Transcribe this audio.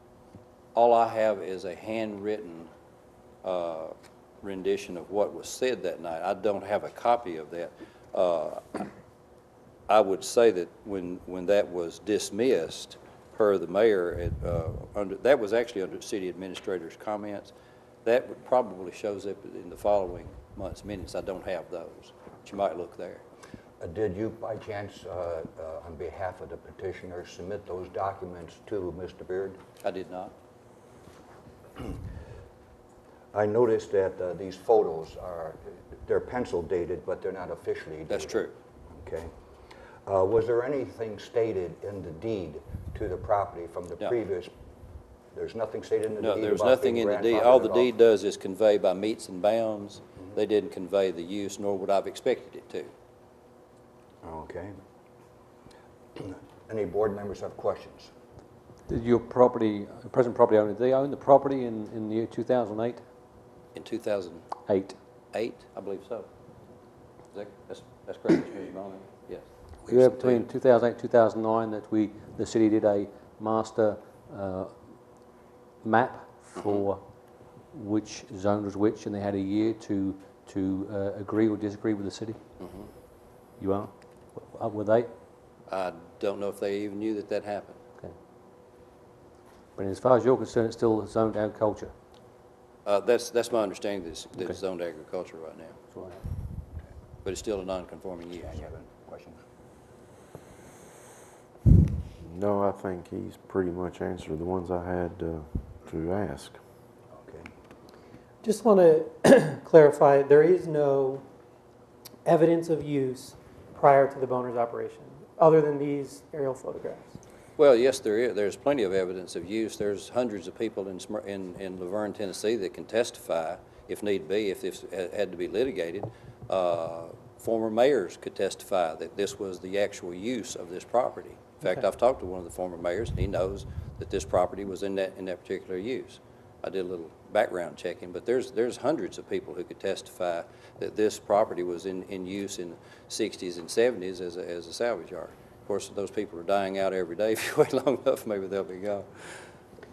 all I have is a handwritten uh, rendition of what was said that night. I don't have a copy of that. Uh, I would say that when, when that was dismissed, per the mayor, it, uh, under, that was actually under city administrator's comments, that would probably shows up in the following month's minutes. I don't have those, but you might look there. Uh, Did you, by chance, uh, uh, on behalf of the petitioner, submit those documents to Mr. Beard? I did not. I noticed that uh, these photos are, they're pencil dated, but they're not officially dated. That's true. Okay. Uh, Was there anything stated in the deed to the property from the No. previous? There's nothing stated in the deed No, about being grandfathered there was nothing in the deed. All the at Mm-hmm. deed does is convey by meets and bounds. They didn't convey the use, nor would I've expected it to. Okay. Any board members have questions? Did your property, the present property owner, did they own the property in, in the year 2008? In 2008, Eight. I believe so. Is that, that's, that's correct, Mr. Bowman? Yes. We were between 2008 2009 that we, the city did a master uh, map for which zone was which, and they had a year to, to uh, agree or disagree with the city? You are? W- uh, Were they? I don't know if they even knew that that happened. Okay. But as far as you're concerned, it's still zoned agriculture. Uh, that's, that's my understanding, that's, Okay. that's zoned agriculture right now, That's all I have. but it's still a non-conforming use. Any other questions? No, I think he's pretty much answered the ones I had uh, to ask. Okay. Just want to clarify, there is no evidence of use prior to the Boners operation, other than these aerial photographs. Well, yes, there is, there's plenty of evidence of use. There's hundreds of people in, Smyr- in, in Laverne, Tennessee that can testify, if need be, if this ha- had to be litigated. Uh, Former mayors could testify that this was the actual use of this property. In fact, Okay. I've talked to one of the former mayors, and he knows that this property was in that, in that particular use. I did a little background checking, but there's, there's hundreds of people who could testify that this property was in, in use in sixties and seventies as a, as a salvage yard. Of course, those people are dying out every day. If you wait long enough, maybe they'll be gone.